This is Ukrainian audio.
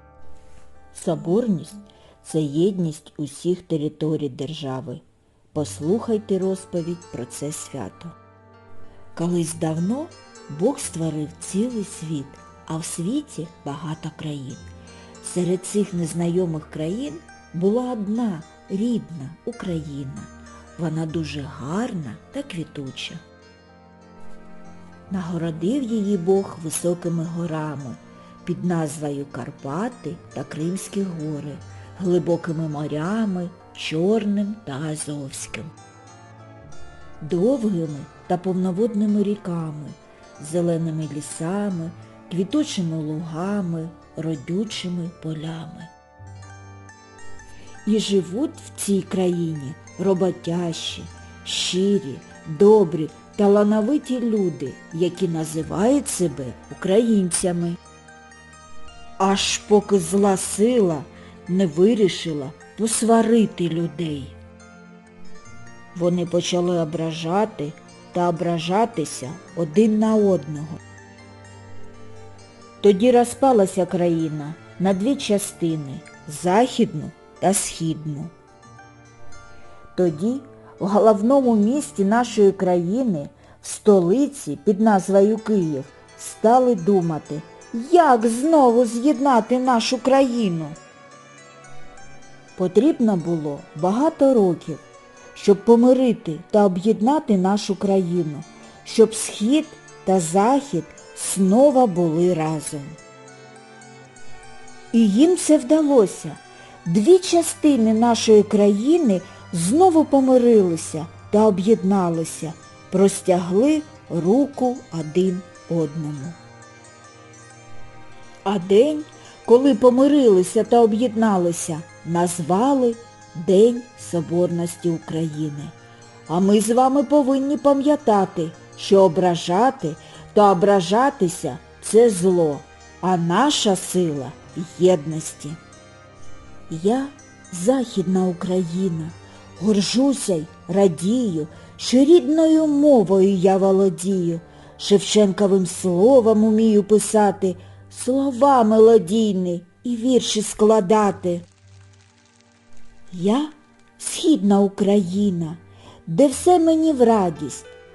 Соборність – це єдність усіх територій держави. Послухайте розповідь про це свято. Колись давно Бог створив цілий світ, а в світі багато країн. Серед цих незнайомих країн була одна рідна Україна. Вона дуже гарна та квітуча. Нагородив її Бог високими горами під назвою Карпати та Кримські гори, глибокими морями, Чорним та Азовським, довгими та повноводними ріками, зеленими лісами, квітучими лугами, родючими полями. І живуть в цій країні роботящі, щирі, добрі, талановиті люди, які називають себе українцями. Аж поки зла сила не вирішила посварити людей. Вони почали ображати та ображатися один на одного. Тоді розпалася країна на дві частини західну та східну. Тоді в головному місті нашої країни, в столиці під назвою Київ, стали думати, як знову з'єднати нашу країну. Потрібно було багато років, щоб помирити та об'єднати нашу країну, щоб схід та захід знову були разом. І їм це вдалося. Дві частини нашої країни знову помирилися та об'єдналися, простягли руку один одному. А день, коли помирилися та об'єдналися, назвали День Соборності України. А ми з вами повинні пам'ятати, що ображати та ображатися це зло, а наша сила єдності. Я Західна Україна, горжуся й радію, що рідною мовою я володію, Шевченковим словом умію писати, слова мелодійні і вірші складати. Я Східна Україна, де все мені в радість,